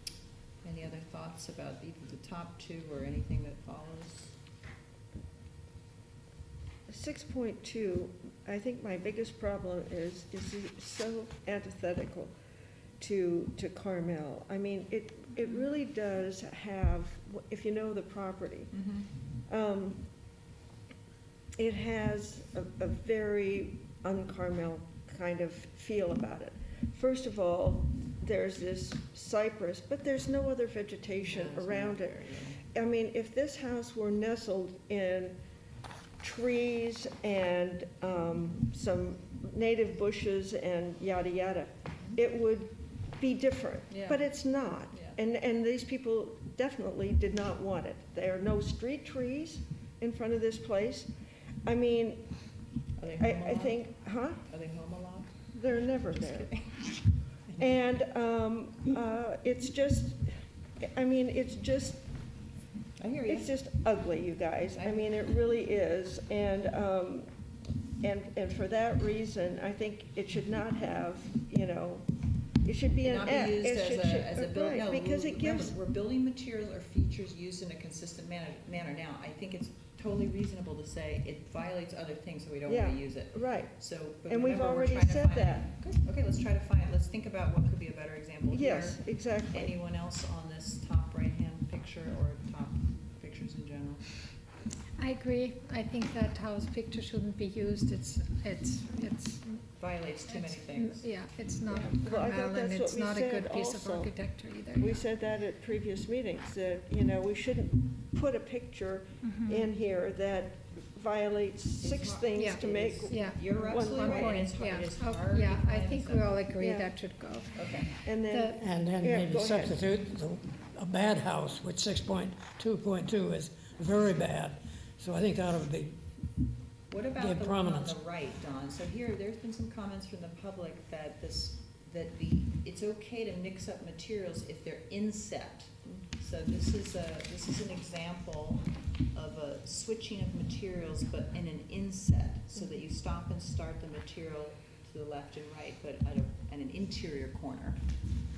Any other thoughts about either the top two or anything that follows? Six point two, I think my biggest problem is, is it so antithetical to, to Carmel. I mean, it, it really does have, if you know the property, um, it has a, a very un-Carmel kind of feel about it. First of all, there's this cypress, but there's no other vegetation Yeah, it's around not it. very, yeah. I mean, if this house were nestled in trees and um, some native bushes and yada, yada, it would be different. Yeah. But it's not. Yeah. And, and these people definitely did not want it. There are no street trees in front of this place. I mean, Are they I, home a I lot? think, huh? Are they home a lot? They're never Just there. kidding. And um, uh, it's just, I mean, it's just I hear you. It's just ugly, you guys. I mean, it really is. And, um, and, and for that reason, I think it should not have, you know, it should be an Not be F. used It as should- a, as a should- building, no, Right, because it remember, gives, we're building material or features used in a consistent manner, manner now. I think it's totally reasonable to say it violates other things, so we don't wanna Yeah. use it. right. So, but And we've remember, we're already trying to said find- that. Good, okay, let's try to find, let's think about what could be a better example here. Yes, exactly. Anyone else on this top right-hand picture or top pictures in general? I agree. I think that house picture shouldn't be used. It's, it's, it's. Violates too many it's- things. Yeah, it's not Yeah. Well, I think Carmel and that's what it's we not a good said piece of also. architecture either. We said that at previous meetings, that, you know, we shouldn't put a picture Mhm. in here that violates six not- things yeah. to make. Yeah. You're absolutely One right, and it's point, hard, yeah. it's Oh, hard. Yeah, to I find think some- we all agree Yeah. that should go. Okay, And then, The- And then Yeah, maybe go ahead. substitute the- a bad house, which six point two point two is very bad. So I think that would be, what about Give the one on prominence. the right, Don? So here, there's been some comments from the public that this, that the, it's okay to mix up materials if they're inset. So this is a, this is an example of a switching of materials, but in an inset, so that you stop and start the material to the left and right, but at a, at an interior corner.